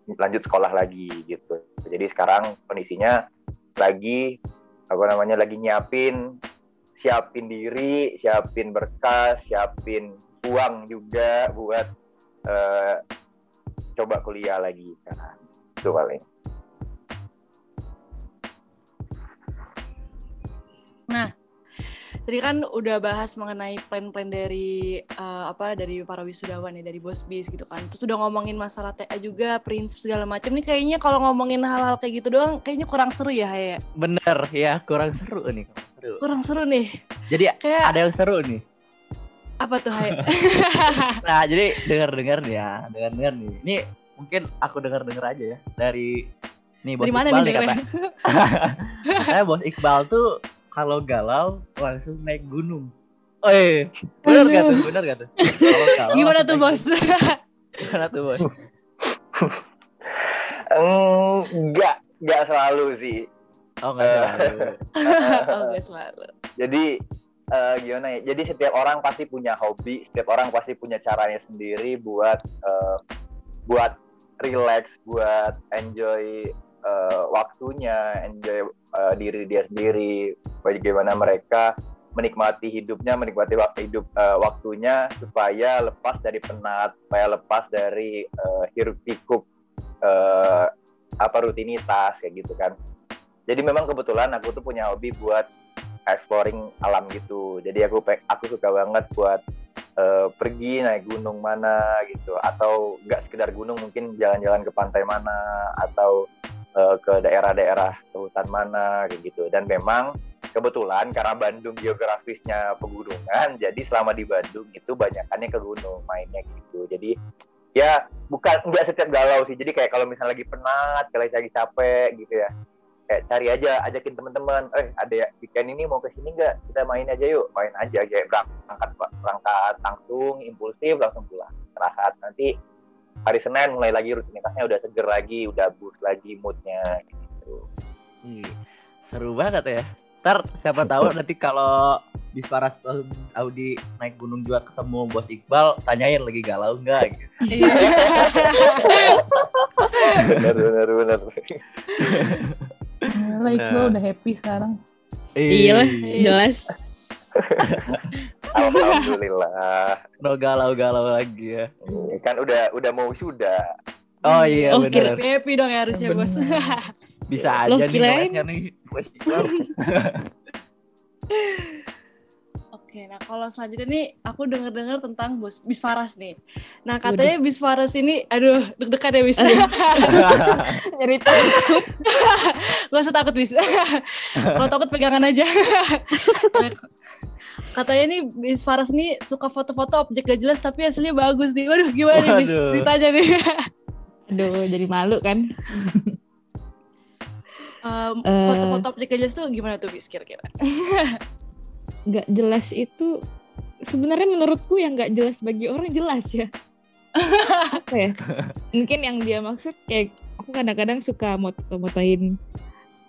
lanjut sekolah lagi gitu. Jadi sekarang kondisinya lagi apa namanya lagi nyiapin siapin diri siapin berkas siapin uang juga buat eh, coba kuliah lagi sekarang. Itu paling Tadi kan udah bahas mengenai plan-plan dari eh, apa dari para wisudawan ya dari bos bis gitu kan. Terus udah ngomongin masalah TA juga, prinsip segala macam. Nih kayaknya kalau ngomongin hal-hal kayak gitu doang kayaknya kurang seru ya, ya. Bener ya, kurang seru nih. Kurang seru. Kurang seru nih. Jadi Kayak ada yang seru nih. apa tuh, Hai? Nah, jadi dengar-dengar nih ya, dengar-dengar nih. Ini mungkin aku dengar-dengar aja ya dari nih bos Dari mana Iqbal nih nih kata. Katanya bos Iqbal tuh kalau galau langsung naik gunung. Oh iya, benar gak tuh? Benar gak tuh? Kalau galau Gimana tuh, Bos? Gimana tuh bos? enggak enggak selalu sih Oh nggak Eh. tahu. oh, gak selalu. jadi eh, gimana ya jadi setiap orang pasti punya hobi setiap orang pasti punya caranya sendiri buat eh, buat relax buat enjoy eh, waktunya enjoy eh, diri dia sendiri bagaimana mereka menikmati hidupnya menikmati waktu hidup eh, waktunya supaya lepas dari penat supaya lepas dari eh, hiruk pikuk eh, apa rutinitas kayak gitu kan jadi memang kebetulan aku tuh punya hobi buat exploring alam gitu. Jadi aku aku suka banget buat eh, pergi naik gunung mana gitu atau nggak sekedar gunung mungkin jalan-jalan ke pantai mana atau eh, ke daerah-daerah hutan mana kayak gitu. Dan memang kebetulan karena Bandung geografisnya pegunungan, jadi selama di Bandung itu banyakannya ke gunung mainnya gitu. Jadi ya bukan nggak setiap galau sih. Jadi kayak kalau misalnya lagi penat, kalau lagi capek gitu ya kayak cari aja ajakin teman-teman eh ada ya weekend ini mau ke sini nggak kita main aja yuk main aja kayak berangkat berangkat langsung impulsif langsung pulang istirahat nanti hari Senin mulai lagi rutinitasnya udah seger lagi udah boost lagi moodnya gitu Ih, seru banget ya. Ntar siapa tahu nanti kalau Bisparas Audi naik gunung juga ketemu Bos Iqbal, tanyain lagi galau enggak gitu. Iya. bener bener bener Lah Iqbal udah happy sekarang. Iya Ih, jelas. alhamdulillah No galau-galau lagi ya. Ini kan udah udah mau sudah Oh iya Oh, bener. Happy, happy dong ya harusnya, Bos. Bener. Bisa Loh, aja nih kirain- ngelesnya nih Bos Iqbal. Oke, nah kalau selanjutnya nih aku dengar-dengar tentang Bos Bisfaras nih. Nah, katanya Bisfaras ini aduh, deg-degan ya, Bis. Nyerita. Gak usah takut, Bis. Kalau takut pegangan aja. Katanya nih Bisfaras ini suka foto-foto objek gak jelas tapi aslinya bagus nih. Waduh, gimana nih, Bis? Ceritanya nih. Aduh, jadi malu kan. Eh. foto-foto objek gak jelas tuh gimana tuh, Bis, kira-kira? Nggak jelas itu sebenarnya menurutku yang nggak jelas bagi orang jelas ya. Apa ya? Mungkin yang dia maksud kayak aku kadang-kadang suka moto-motoin